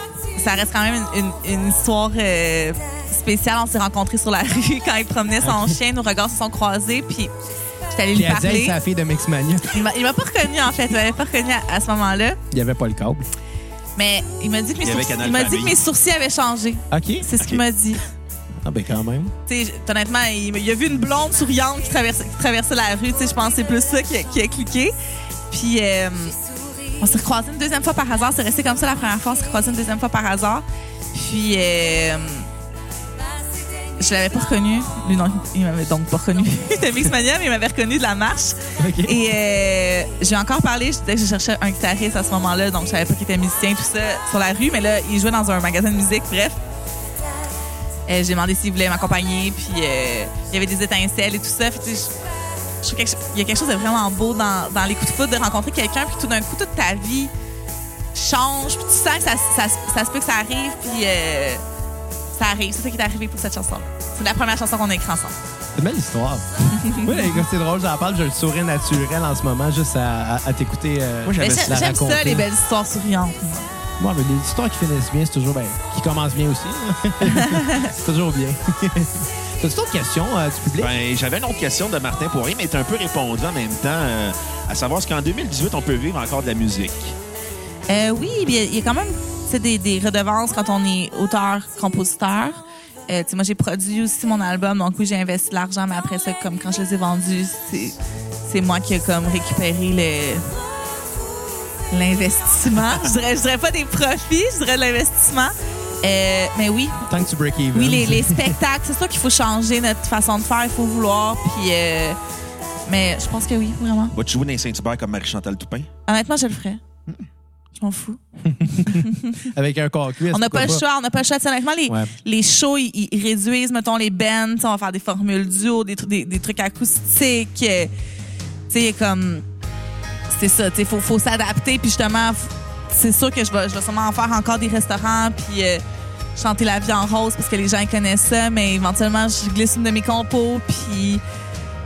ça reste quand même une, une- une histoire euh, spéciale. On s'est rencontrés sur la rue quand il promenait son chien. Nos regards se sont croisés, puis j'étais allée Puis lui elle dit, Hey, c'est parler. la fille de Mixmania. Il m'a- Il m'a pas reconnu, en fait. Il m'avait pas reconnu à, à ce moment-là. Il n'y avait pas le câble. Mais il m'a dit que mes Il y avait sourcils- Canal il m'a dit Famille. que mes sourcils avaient changé. OK. C'est ce qu'il Ok. m'a dit. Ah, ben quand même. Tu sais, honnêtement, il, il a vu une blonde souriante qui traversait, qui traversait la rue. Tu sais, Je pense que c'est plus ça qui a, qui a cliqué. Puis, euh, on s'est recroisés une deuxième fois par hasard. C'est resté comme ça la première fois. On s'est recroisés une deuxième fois par hasard. Puis, euh, je l'avais pas reconnu. Lui, non, il m'avait donc pas reconnu de Mixmania, mais il m'avait reconnu de la marche. OK. Et euh, j'ai encore parlé, je disais que je cherchais un guitariste à ce moment-là, donc je savais pas qu'il était musicien, tout ça, sur la rue, mais là, il jouait dans un magasin de musique, bref. Euh, j'ai demandé s'il voulait m'accompagner, puis euh, il y avait des étincelles et tout ça. Fait que, tu sais, je, je trouve quelque cho- il y a quelque chose de vraiment beau dans, dans les coups de foot, de rencontrer quelqu'un, puis tout d'un coup, toute ta vie change, puis tu sens que ça, ça, ça, se peut que ça arrive, puis euh, ça arrive. C'est ça qui est arrivé pour cette chanson-là. C'est la première chanson qu'on a écrite ensemble. C'est une belle histoire. oui, les gars, c'est drôle, j'en parle, j'ai le sourire naturel en ce moment, juste à, à- à t'écouter. euh, Moi, Mais j'avais la J'aime j'aime ça, raconter. les belles histoires souriantes. moi. Ouais, mais les histoires qui finissent bien, c'est toujours bien. Qui commencent bien aussi. là. c'est toujours bien. T'as-tu d'autres questions euh, du public? Ben, j'avais une autre question de Martin Poirier, mais elle est un peu répondue en même temps, euh, à savoir ce qu'en 2018, on peut vivre encore de la musique. Euh, oui, il y, a- il y a quand même tu sais, des, des redevances quand on est auteur-compositeur. Euh, tu sais, moi, j'ai produit aussi mon album, donc oui, j'ai investi de l'argent, mais après ça, comme quand je les ai vendus, c'est- c'est moi qui ai comme récupéré le l'investissement. je, dirais, je dirais pas des profits, je dirais de l'investissement. Euh, mais oui, Tant que tu break even. oui, les, les spectacles, c'est sûr qu'il faut changer notre façon de faire, il faut vouloir. Puis, euh, mais je pense que oui, vraiment. Vas-tu jouer dans les Saint-Hubert comme Marie-Chantal Toupin? Honnêtement, je le ferais. Je m'en fous. Avec un corps cuisse, On n'a pourquoi pas le choix, on n'a pas le choix. Tu sais, honnêtement, les, Ouais. les shows, ils, ils réduisent, mettons, les bands. Tu sais, On va faire des formules duo, des, tru- des, des trucs acoustiques. euh, Tu sais, comme. C'est ça, tu sais, faut, faut s'adapter. Puis justement, f- c'est sûr que je vais, je vais sûrement en faire encore des restaurants. Puis. euh, chanter la vie en rose parce que les gens ils connaissent ça mais éventuellement je glisse une de mes compos puis